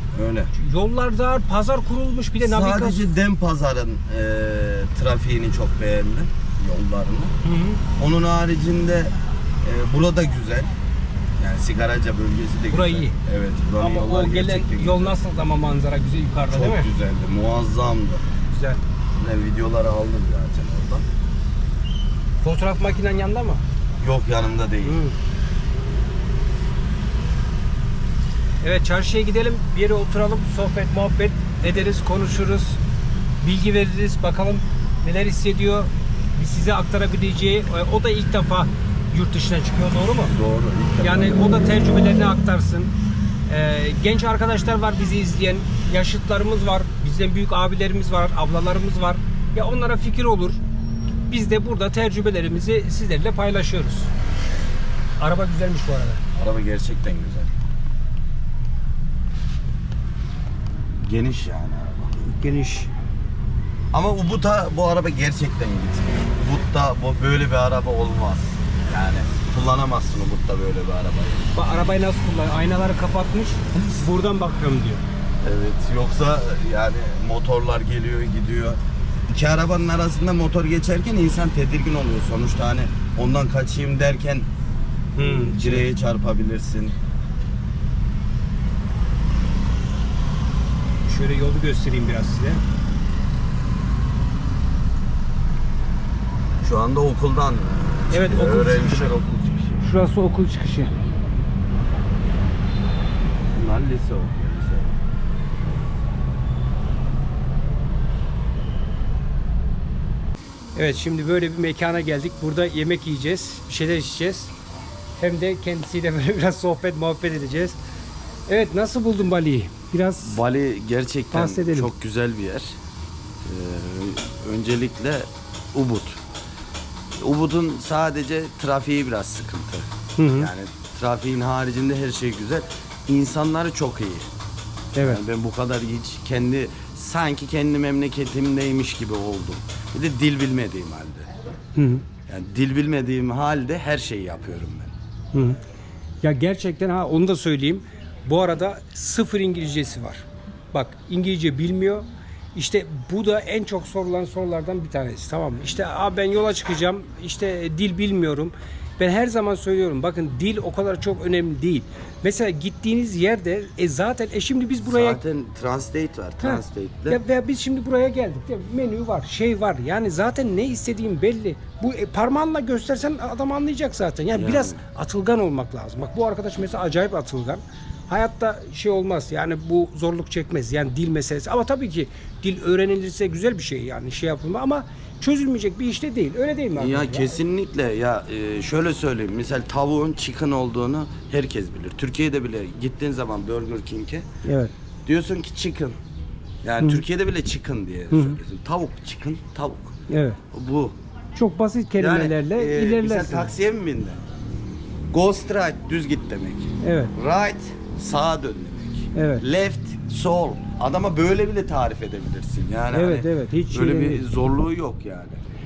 Öyle. Yollar dar, pazar kurulmuş bir de navigasyon. Sadece Dem Pazar'ın e, trafiğini çok beğendim. Yollarını. Hı hı. Onun haricinde e, burada güzel. Yani Sigaraca bölgesi de Bura güzel. iyi. Evet. buranın Ama yolları o gelen gerçekten yol nasıl ama manzara güzel yukarıda değil mi? Çok güzeldi. Muazzamdı. Güzel. Ben videoları aldım zaten oradan. Fotoğraf makinen yanında mı? Yok yanımda değil. Hı. Evet çarşıya gidelim. Bir yere oturalım. Sohbet, muhabbet ederiz, konuşuruz. Bilgi veririz. Bakalım neler hissediyor. Size aktarabileceği. e, O da ilk defa yurt dışına çıkıyor doğru mu? Doğru. ilk defa. Yani o da tecrübelerini aktarsın. Ee, genç arkadaşlar var bizi izleyen. Yaşıtlarımız var. Bizden büyük abilerimiz var, ablalarımız var. Ya onlara fikir olur. Biz de burada tecrübelerimizi sizlerle paylaşıyoruz. Araba güzelmiş bu arada. Araba gerçekten güzel. Geniş yani araba. Geniş. Ama Ubud'a bu araba gerçekten gitmiyor. Ubud'da bu böyle bir araba olmaz. Yani kullanamazsın Ubud'da böyle bir arabayı. Bak arabayı nasıl kullanıyor? Aynaları kapatmış. Buradan bakıyorum diyor. Evet yoksa yani motorlar geliyor gidiyor. İki arabanın arasında motor geçerken insan tedirgin oluyor. Sonuçta hani ondan kaçayım derken Hmm. direğe çarpabilirsin. Şöyle yolu göstereyim biraz size. Şu anda okuldan Evet, okul öğrenciler çıkışı. okul çıkışı. Şurası okul çıkışı. Bunlar lise lise. Evet şimdi böyle bir mekana geldik. Burada yemek yiyeceğiz. Bir şeyler içeceğiz. Hem de kendisiyle böyle biraz sohbet muhabbet edeceğiz. Evet nasıl buldun Bali'yi? Biraz Bali gerçekten Bahsedelim. çok güzel bir yer. Ee, öncelikle Ubud. Ubud'un sadece trafiği biraz sıkıntı. Hı hı. Yani trafiğin haricinde her şey güzel. İnsanları çok iyi. evet. Yani ben bu kadar hiç kendi sanki kendi memleketimdeymiş gibi oldum. Bir de dil bilmediğim halde. Hı hı. Yani dil bilmediğim halde her şeyi yapıyorum ben. Hı hı. Ya gerçekten ha onu da söyleyeyim. Bu arada sıfır İngilizcesi var. Bak İngilizce bilmiyor. İşte bu da en çok sorulan sorulardan bir tanesi tamam mı? İşte Aa, ben yola çıkacağım işte e, dil bilmiyorum. Ben her zaman söylüyorum bakın dil o kadar çok önemli değil. Mesela gittiğiniz yerde e zaten e şimdi biz buraya Zaten translate var. Ha, Translate'le. Ya, ve biz şimdi buraya geldik. Ya, menü var, şey var. Yani zaten ne istediğin belli. Bu e, parmağınla göstersen adam anlayacak zaten. Yani, Yani. biraz atılgan olmak lazım. Bak bu arkadaş mesela acayip atılgan. Hayatta şey olmaz. Yani bu zorluk çekmez. Yani dil meselesi. Ama tabii ki dil öğrenilirse güzel bir şey yani şey yapılma ama çözülmeyecek bir işte değil. Öyle değil mi? Ya arkadaş? kesinlikle ya e, şöyle söyleyeyim misal tavuğun chicken olduğunu herkes bilir. Türkiye'de bile gittiğin zaman Burger King'e Evet. diyorsun ki chicken. Yani Türkiye'de bile chicken diye söylüyorsun. Tavuk chicken tavuk. Evet. Bu. Çok basit kelimelerle yani, e, ilerlersin. Misal taksiye mi bindin? Go straight düz git demek. Evet. Right sağa dön demek. Evet. Left sol. Adama böyle bile tarif edebilirsin. Yani Evet, hani evet. Hiç böyle şey bir zorluğu yok yani.